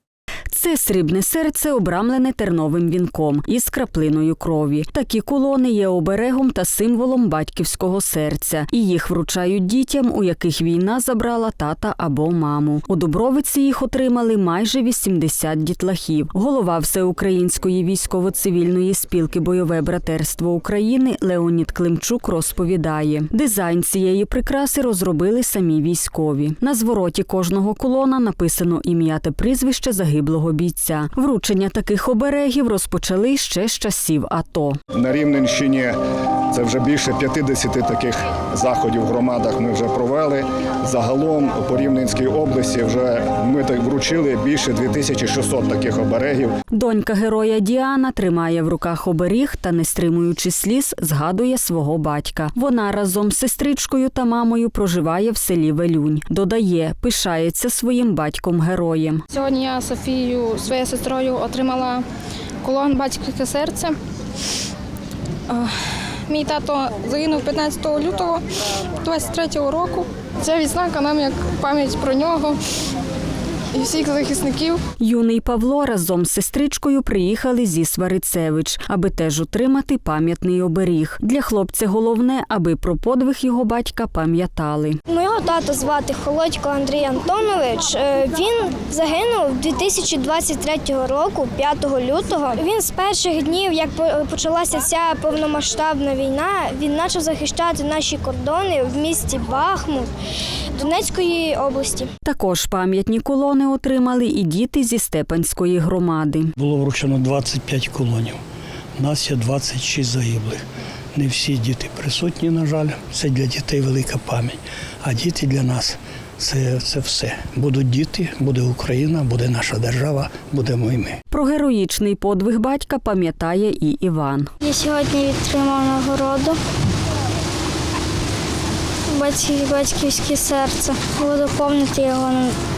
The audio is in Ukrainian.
Це срібне серце обрамлене терновим вінком із краплиною крові. Такі колони є оберегом та символом батьківського серця, і їх вручають дітям, у яких війна забрала тата або маму. У Дубровиці їх отримали майже 80 дітлахів. Голова Всеукраїнської військово-цивільної спілки Бойове братерство України Леонід Климчук розповідає: дизайн цієї прикраси розробили самі військові. На звороті кожного колона написано ім'я та прізвище загиблого бійця. Вручення таких оберегів розпочали ще з часів АТО. На Рівненщині це вже більше 50 таких заходів в громадах ми вже провели. Загалом по Рівненській області вже ми так вручили більше 2600 таких оберегів. Донька героя Діана тримає в руках оберіг та, не стримуючи сліз, згадує свого батька. Вона разом з сестричкою та мамою проживає в селі Велюнь. Додає, пишається своїм батьком героєм. Сьогодні я Софію своєю сестрою отримала колон батьківське серце. Е, Мій тато загинув 15 лютого 23-го року. Ця відзнака нам як пам'ять про нього і всіх захисників. Юний Павло разом з сестричкою приїхали зі Сварицевич, аби теж отримати пам'ятний оберіг. Для хлопця головне, аби про подвиг його батька пам'ятали. Мого тата звати Холодько Андрій Антонович. Е, Він загинув 2023 року, 5 лютого. Він з перших днів, як почалася ця повномасштабна війна, він почав захищати наші кордони в місті Бахмут Донецької області. Також пам'ятні колони отримали і діти зі Степанської громади. Було вручено 25 колонів. У нас є 26 загиблих. Не всі діти присутні, на жаль. Це для дітей велика пам'ять. А діти для нас це, це все. Будуть діти, буде Україна, буде наша держава, будемо і ми. Про героїчний подвиг батька пам'ятає і Іван. Я сьогодні відтримав нагороду. Батьків, батьківське серце. Буду пам'ятати його